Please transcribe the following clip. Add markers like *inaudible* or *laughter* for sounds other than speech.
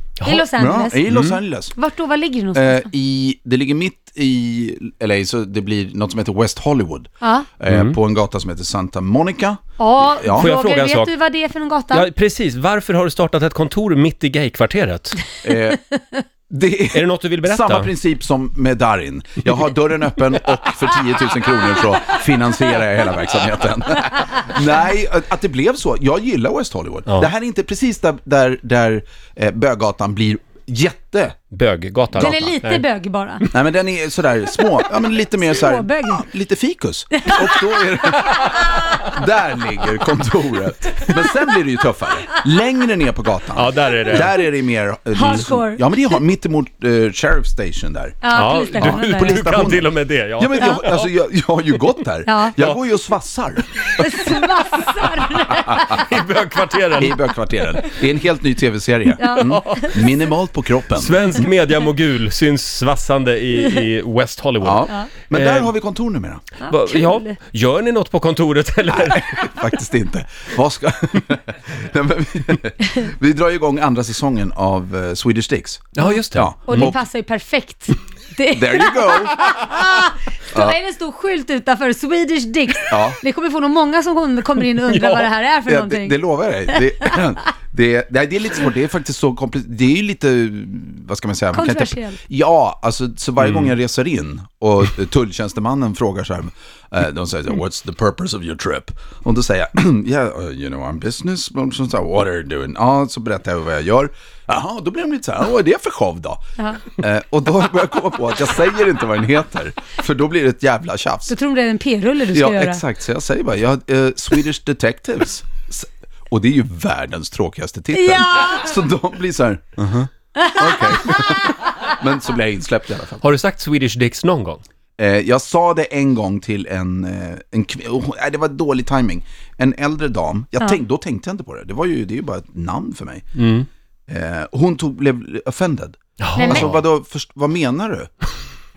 Jaha. I Los Bra, Angeles. i Mm. Los Angeles. Vart då? Var ligger det någonstans? Eh, i, det ligger mitt i LA, så det blir något som heter West Hollywood. ja. Eh, Mm. På en gata som heter Santa Monica. Ja, Ja. ja. Får jag fråga en Roger, vet sak? du vad det är för en gata? Ja, precis. Varför har du startat ett kontor mitt i gaykvarteret? Eh, det Är det något du vill berätta? Samma princip som med Darin. Jag har dörren öppen och för 10 000 kronor så finansierar jag hela verksamheten. Nej, att det blev så. Jag gillar West Hollywood. Ja. Det här är inte precis där, där, där eh, böggatan blir jätte... Böggatan. Den är lite Nej. bög bara. Nej men den är sådär små, ja men lite mer såhär, Småbög. ja, lite fikus. Och då är det, där ligger kontoret. Men sen blir det ju tuffare. Längre ner på gatan. Ja, där är det. Där är det mer... eh, Hardcore. Ja men det är har- mittemot eh, Sheriff Station där. Ja, Ja, polisstationen du, där. du Polisstationen. kan till och med det, ja. Ja, men jag, alltså, jag, jag har ju gått där. Ja. Jag går ju och svassar Svassar! I bögkvarteren. i bögkvarteren. Det är en helt ny tv-serie. Mm. Minimalt på kroppen. Svensk mediamogul syns svassande i, i West Hollywood. Ja. Men där Eh. har vi kontor numera. Va, kul. ja, gör ni något på kontoret eller? Faktiskt inte. Vad ska... *laughs* Nej, men vi, vi drar ju igång andra säsongen av eh, Swedish Dicks. Ja, just det. Ja. Och det passar ju perfekt. Det, There you go! *laughs* då är det en stor skylt utanför, Swedish Dicks. Ja. Vi kommer få nog många som kommer in och undrar Ja. vad det här är för Ja, det, någonting. det lovar jag dig. Det, *laughs* det, nej, det är lite svårt, det är faktiskt så komplicerat. Det är ju lite, vad ska man säga? Man kan inte- Kontroversiellt. ja, alltså så varje gång jag reser in och *laughs* tulltjänstemannen frågar så här, eh, de säger så här, what's the purpose of your trip? Och då säger jag, *clears throat* yeah, uh, you know I'm business, och så, så här, what are you doing? Ja, så berättar jag vad jag gör. Jaha, då blir de lite så här, vad är det för show då? Eh, och då börjar jag komma på att jag säger inte vad den heter, för då blir det ett jävla tjafs. Så tror de det är en p-rulle du ska Ja, göra. exakt. Så jag säger bara, jag, eh, Swedish Detectives. S- Och det är ju världens tråkigaste titel. Ja! Så de blir så här, uh okej. *laughs* Men så blir jag insläppt i alla fall. Har du sagt Swedish Dicks någon gång? Eh, jag sa det en gång till en, eh, en kv- oh, nej, det var dålig timing. En äldre dam, jag tänk, då tänkte jag inte på det. Det, var ju, det är ju bara ett namn för mig. Eh, hon tog, blev offended. Ja. Nej, men- Alltså vadå, först, vad menar du?